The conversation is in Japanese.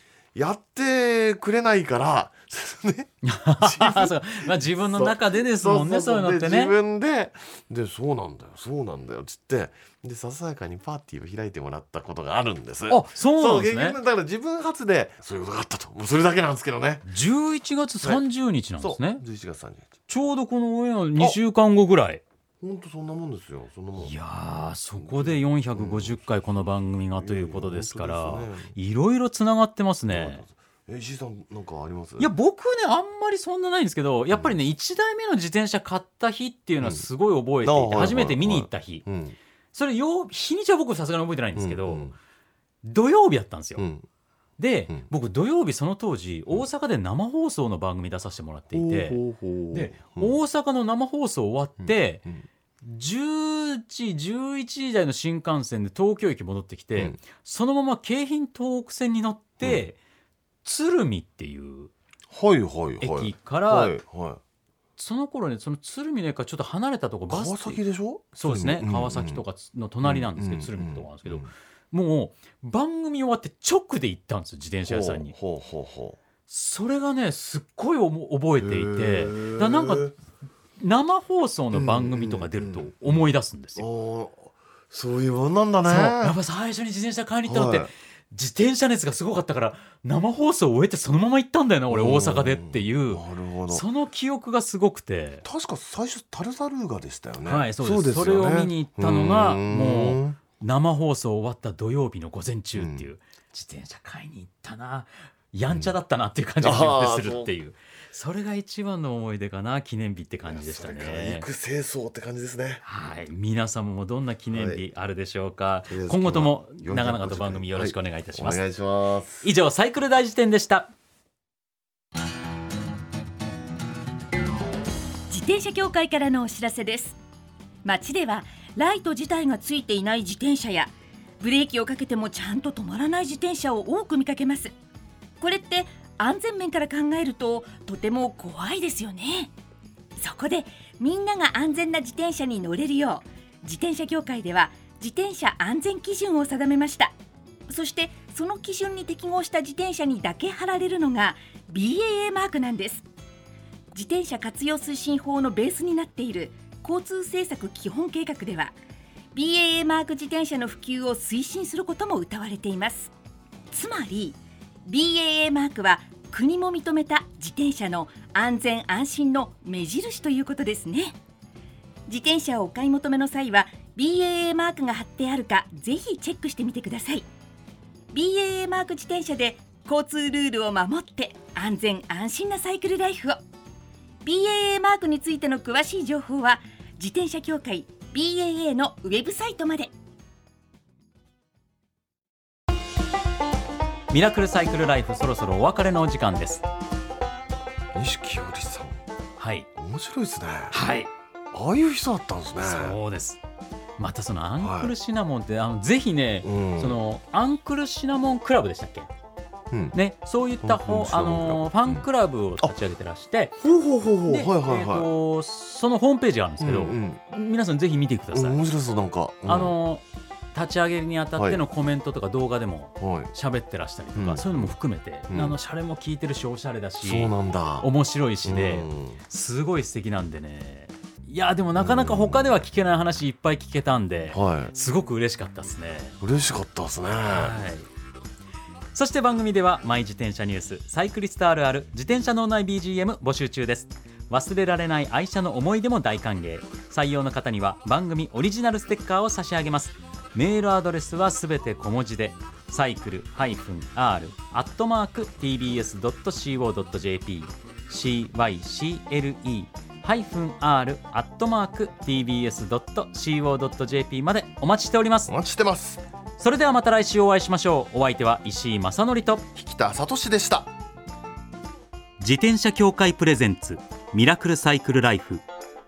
やってくれないから、 ね、あそうまあ自分の中でですもん ねそういうのってでね自分ででそうなんだよそうなんだよっつってでささやかにパーティーを開いてもらったことがあるんですあそうそなうんですね結局だから自分発でそういうことがあったともうそれだけなんですけどね11月30日なんでそすうね、 11月30日ちょうどこのオンエアの2週間後ぐらい本当そんなもんですよそんなもんいやーそこで450回この番組がということですかいやいらや本当ですねいろいろつながってますね。え石井さんなんかありますいや僕ねあんまりそんなないんですけどやっぱりね1台目の自転車買った日っていうのはすごい覚えてうんあはいいてはい初めて見に行った日うんそれ曜日にちは僕さすがに覚えてないんですけうどん土曜日だったんですうよんでうん僕土曜日その当時大阪で生放送の番組出させてもらっていてほうほうほうでう大ん阪の生放送終わってうん10時11時台の新幹線で東京駅戻ってきて、うんそのまま京浜東北線に乗って、鶴見っていうはいはいはい駅から、はいはいその頃ねその鶴見の駅からちょっと離れたとこバス川崎でしょそうですね、ん川崎とかの隣なんですけど、う鶴見のとこなんですけど、うもう番組終わって直で行ったんですよ自転車屋さんにほうほうほそれがねすっごいおも覚うほうえていへてーだからなんか生放送の番組とか出ると思い出すんですよ、おーそういうもんなんだそうやっねぱ最初に自転車買いに行ったのって、はい自転車熱がすごかったから生放送を終えてそのまま行ったんだよな俺うん大阪でっていうなるほどその記憶がすごくて、確か最初タルタルーガでしたよね。はいそうですそよれを見に行ったのがうーんも生放送終わった土曜日の午前中っていう、自転車買いに行ったなやんちゃだったなっていう感じがうんあーするっていう、それが一番の思い出かな記念日って感じでしたそれから行ね。く清掃って感じですね。はい、皆様もどんな記念日あるでしょうか、とりあえず今後とも今日は長々と番組よろしくお願いいたします、お願いします。以上サイクル大辞典でした自転車協会からのお知らせです街ではライト自体がついていない自転車やブレーキをかけてもちゃんと止まらない自転車を多く見かけますこれって安全面から考えるととても怖いですよねそこでみんなが安全な自転車に乗れるよう自転車協会では自転車安全基準を定めましたそしてその基準に適合した自転車にだけ貼られるのが BAA マークなんです自転車活用推進法のベースになっている交通政策基本計画では BAA マーク自転車の普及を推進することも謳われていますつまり BAA マークは国も認めた自転車の安全安心の目印ということですね自転車をお買い求めの際は BAA マークが貼ってあるかぜひチェックしてみてください BAA マーク自転車で交通ルールを守って安全安心なサイクルライフを BAA マークについての詳しい情報は自転車協会 BAA のウェブサイトまでミラクルサイクルライフそろそろお別れのお時間です錦織さんはい面白いですね。はいああいう人だったんですね。そうですまたそのアンクルシナモンって、あのぜひね、うんそのアンクルシナモンクラブでしたっけうんね、そういったほ、アンクルシナあモンクのラブファンクラブを立ち上げてらして、ほうほうほうほう。ではいはいえーはとそのホームページがあるんですい。けど、うん皆さんぜひ見てくだうんさい、面白そうなんか。うんあの立ち上げにあたってのコメントとか動画でもはい。喋ってらしたりとか、うんそういうのも含めて、うんあのシャレも効いてるしおしゃれだしそうなんだ。面白いしで、うんすごい素敵なんでねいやでもなかなか他では聞けない話いっぱい聞けたんで、はすごく嬉しかったですね。い嬉しかったですねはい。そして番組ではマイ自転車ニュースサイクリストあるある自転車脳内 BGM 募集中です。忘れられない愛車の思い出も大歓迎。採用の方には番組オリジナルステッカーを差し上げます。メールアドレスはすべて小文字でサイクル -r アットマーク tbs.co.jp cycle -r アットマーク tbs.co.jp までお待ちしておりますお。待ちしてますそれではまた来週お会いしましょうお相手は石井正則と引田聡でした自転車協会プレゼンツミラクルサイクルライフ